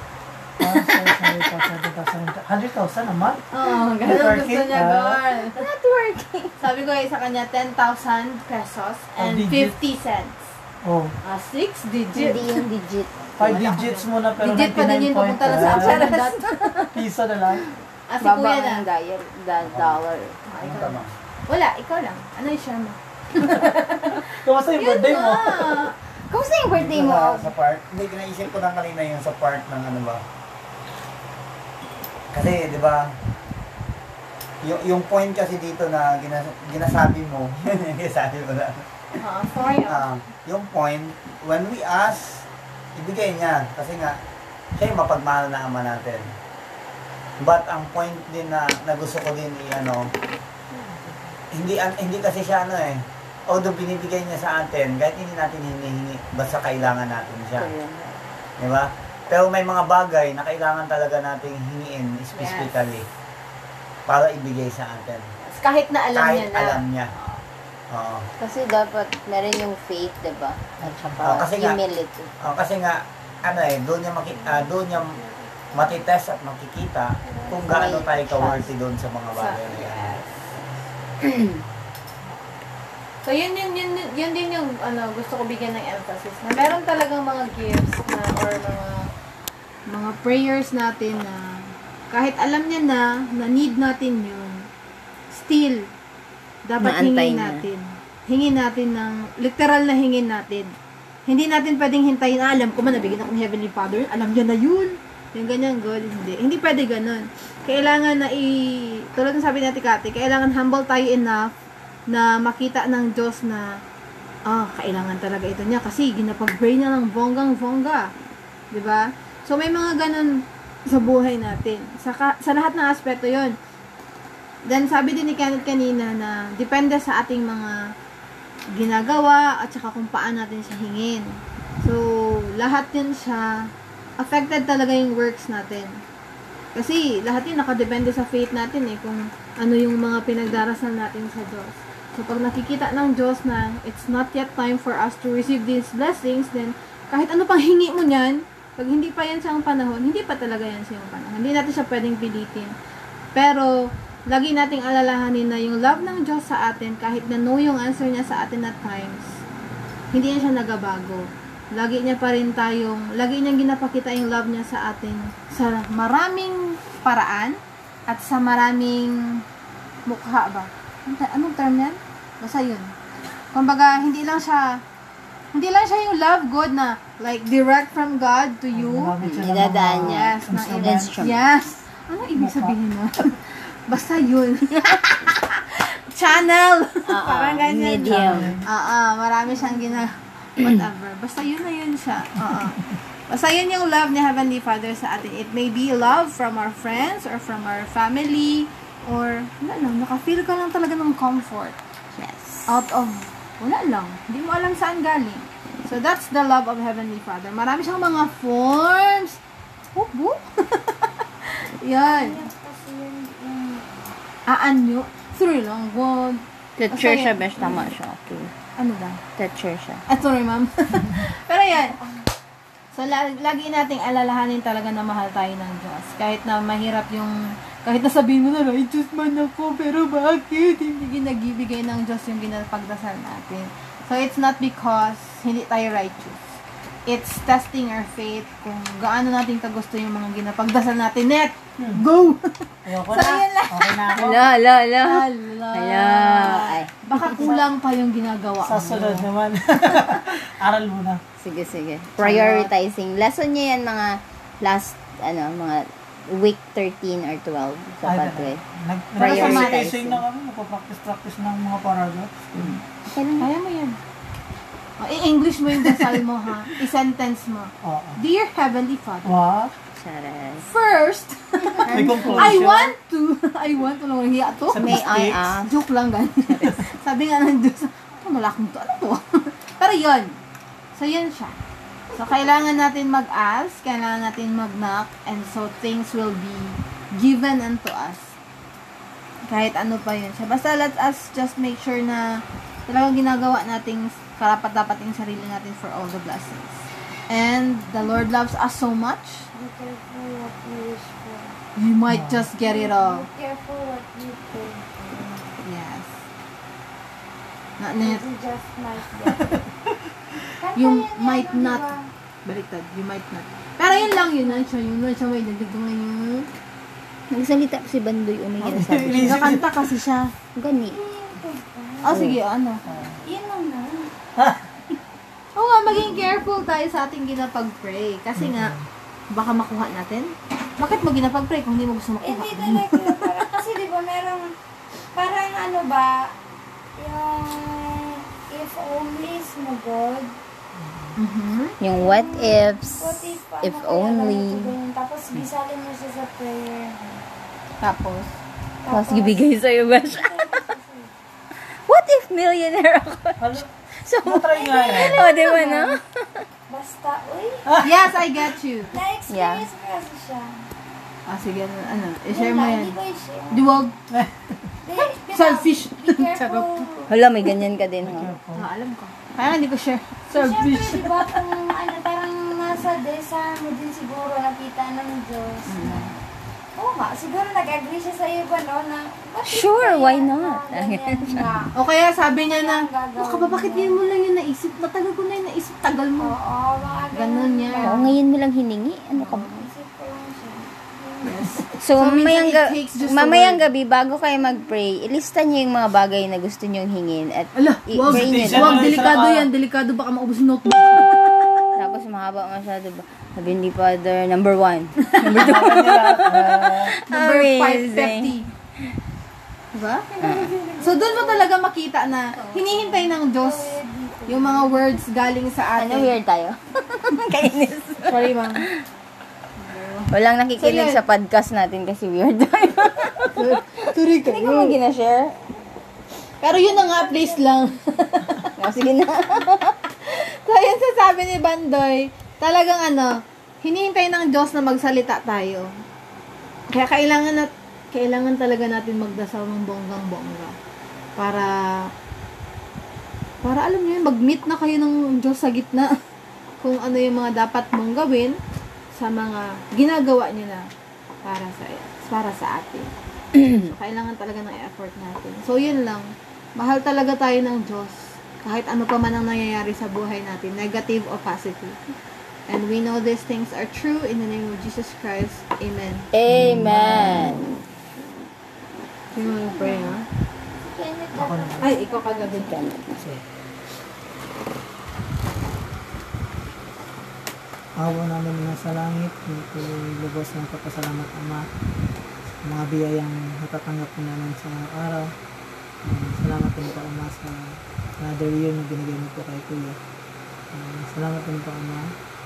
Parang sorry, sorry, sorry, sorry, sorry, sorry. Hundred thousand a month? Oo, oh, ganun gusto Networking, niya, ah. girl. Networking. Sabi ko eh, sa kanya, 10,000 pesos and Oh, digit. 50 cents. Oh, Ah, six Hindi digit. yung digit. five digits muna pero Digit pa din yun 99 point. papunta na sa akin. Piso na lang. Ah, si Baba kuya na. ang dial, da- dollar. Ah, Ano ikaw. tama? Wala, ikaw lang. Ano yung share mo? Ah. Kamusta yung birthday mo? Kamusta yung birthday Dito mo? na Sa part, hindi, naisip ko lang kanina yung sa part ng ano ba. Kasi, di ba, yung, yung point kasi dito na ginas, ginasabi mo, ginasabi mo na, Ah, for you. ah, yung point, when we ask, ibigay niya. Kasi nga, siya yung mapagmahal na ama natin. But ang point din na, na gusto ko din i-ano, hindi, an- hindi kasi siya ano eh, although binibigay niya sa atin, kahit hindi natin hinihingi, basta kailangan natin siya. Ayun. Di ba? Pero may mga bagay na kailangan talaga nating hingiin specifically para ibigay sa atin. Kahit na alam Kahit niya na. alam niya. Oo. Kasi dapat meron yung faith, di ba? At Ah, saka kasi nga- humility. Oo, Oh, kasi nga, ano eh, doon niya, maki, ah, doon niya matitest at makikita kung gaano May tayo ka-worthy trust. doon sa mga Sa, bagay na yan. so, yun, yun, yun, yun, yun din yung ano, gusto ko bigyan ng emphasis. Na meron talagang mga gifts na or mga mga prayers natin na kahit alam niya na na need natin yun, still, dapat Naantay hingin niya. natin. Hingin natin ng, literal na hingin natin. Hindi natin pwedeng hintayin, ah, alam ko man, nabigyan ako ng Heavenly Father, alam niya na yun. Yung ganyan, God, hindi. Hindi pwede ganun. Kailangan na i... Tulad ng sabi ni Ate Kati, kailangan humble tayo enough na makita ng Diyos na ah, kailangan talaga ito niya kasi ginapag-pray niya ng bonggang-bongga. 'Di ba? So, may mga ganun sa buhay natin. Sa, ka- sa lahat ng aspeto yon Then, sabi din ni Kenneth kanina na depende sa ating mga ginagawa at saka kung paano natin siya hingin. So, lahat yun siya, affected talaga yung works natin. Kasi lahat yun nakadepende sa faith natin eh, kung ano yung mga pinagdarasal natin sa Diyos. So, pag nakikita ng Diyos na it's not yet time for us to receive these blessings, then kahit ano pang hingi mo niyan, pag hindi pa yan siyang panahon, hindi pa talaga yan siyang panahon. Hindi natin siya pwedeng pilitin. Pero, lagi nating alalahanin na yung love ng Diyos sa atin, kahit na no yung answer niya sa atin at times, hindi niya siya nagabago. Lagi niya pa rin tayong, lagi niyang ginapakita yung love niya sa atin sa maraming paraan at sa maraming mukha ba? Ano ta- Anong term yan? Basta yun. Kumbaga, hindi lang siya, hindi lang siya yung love God na like direct from God to you. Marami siya ng mga Dinadaan niya. Yes, na instrument. Instrument. Yes. Ano ibig sabihin na? Basta yun. Channel. Oo, Parang ganyan. medium. Oo, marami siyang gina... Whatever. Basta yun na yun siya. Oo. Basta yun yung love ni Heavenly Father sa atin. It may be love from our friends or from our family or wala lang, nakafeel ka lang talaga ng comfort Yes. out of wala lang. Hindi mo alam saan galing. So that's the love of Heavenly Father. Marami siyang mga forms. Hubo. Yan. Kasi yun yung Aanyo. Through long God. Teacher Basta siya, yun. best tama siya. Okay. Ano ba? Teacher siya. Ah, sorry, ma'am. Pero yan. So, la- lagi nating alalahanin talaga na mahal tayo ng Diyos. Kahit na mahirap yung... Kahit na sabihin mo na, righteous man ako, pero bakit? Hindi ginagibigay ng Diyos yung ginapagdasal natin. So, it's not because hindi tayo righteous. It's testing our faith kung gaano natin kagusto yung mga ginapagdasal natin. Net! Go! Ayoko So, na. yun lang. Okay na ako. Ala, ala, ala. Hala. Hala. Oh. Ah. Ay. Baka kulang pa yung ginagawa mo. Sa sunod naman. Aral mo na. Sige, sige. Prioritizing. Lesson niya yan mga last, ano, mga week 13 or 12. Ay, Kapag eh. Nag Prioritizing. Nag-practice na kami. Nagpa-practice-practice ng mga paragraphs. Mm. Kailan? Kaya mo yan. O, i-English mo yung dasal mo, ha? I-sentence mo. Oo. Dear Heavenly Father, Wow. Charas. first, May conclusion. I want to, I want to, lang hiya to. Sa Ano May I ah, mistakes. ask? Joke lang, gan. Sabi nga ng Diyos, ano malakang to, ano to? Pero yun. So, yun siya. So, kailangan natin mag-ask, kailangan natin mag-knock, and so things will be given unto us. kahit ano pa yun siya. Basta let us just make sure na talagang ginagawa nating karapat-dapat yung sarili natin for all the blessings. And the Lord loves us so much, Be careful what you wish for. you might just get it all. Be careful what you pray for. Yes. Not You na just might get. Kanta Yung yan eh, might ano, not. diba? Baliktad. You might not. Pero yun lang yun. Ano siya? Yun lang siya. May dadagdagan yun. Nagsalita si Bandoy umingin sa akin. Nakakanta kasi siya. Gani. Oh, sige. Ano? Yun lang na. Oo nga, maging careful tayo sa ating ginapag-pray. Kasi nga, baka makuha natin. Bakit mo ginapag-pray kung hindi mo gusto Hindi makuha? talaga. Parang, kasi di ba merong, parang ano ba, yung if only is mo God, Mhm. Yung what ifs, what if, ano, if kaya ganito, only. ganyan? Tapos bisalin mo siya sa prayer. Tapos, Tapos ibigay sa'yo ba siya? What if millionaire ako? Halo, So, matry nga yan. Ano o, di ba no? Basta, uy, yes, I get you. na-experience ko kasi siya. Ah, sige. Ano? ano Yun I-share mo lang, yan. Hindi ko i-share. Duwag. Di- di- Selfish. Be careful. Hala, may ganyan ka din, ha? Ah, alam ko. Kaya hindi ko share. Siyempre, Selfish. di ba, kung ano, parang nasa desa mo din siguro nakita ng Diyos. Mm. na, Oo nga, siguro nag-agree siya sa iyo ba, no? Na, "Bakit Sure, kaya why not?" na ganyan nga? O kaya sabi niya na, Oh. o Ang kapapakit ngayon mo lang yun naisip. Matagal ko na yun naisip. Tagal mo. Oo, mga Ganun yan. yan. Oo, Oh, ngayon mo lang hiningi. Ano ka ba? Isip ko lang siya. So, So, minsan mamayang, it ga- takes just a mamayang word. gabi, bago kayo mag-pray, ilista niyo yung mga bagay na gusto niyong hingin at Ala, wag, i-pray niyo Decision. lang. wag, delikado yan, delikado baka maubos yung notebook. Tapos mahaba masyado ba? Sabi ni Father, number one. Number Amazing. 550. Diba? So, doon mo talaga makita na hinihintay ng Diyos yung mga words galing sa Ano atin. weird tayo? Kainis. Sorry, ma'am. Walang So, nakikinig yun. sa podcast natin kasi weird tayo. Sorry ka. Hindi ko mo ginashare. Pero yun na nga, please lang. No, sige na. so, yun sasabi ni Bandoy, talagang ano, hinihintay ng Diyos na magsalita tayo. Kaya kailangan nat kailangan talaga natin magdasal ng bonggang-bongga. Para, para alam niyo yun, mag-meet na kayo ng Diyos sa gitna. Kung ano yung mga dapat mong gawin sa mga ginagawa niyo na para sa, para sa atin. So, kailangan talaga ng effort natin. So, yun lang. Mahal talaga tayo ng Diyos. Kahit ano pa man ang nangyayari sa buhay natin, negative or positive. And we know these things are true in the name of Jesus Christ. Amen. Amen. Yun lang yung prayer, ha? Can you talk about Ay, ikaw kagabi ka. Awa namin na sa langit, pinipili lubos ng kapasalamat Ama sa mga biyayang natatanggap ko namin sa araw. Um, salamat din po Ama sa another year na binigay mo po kay Kuya. Um, salamat din po Ama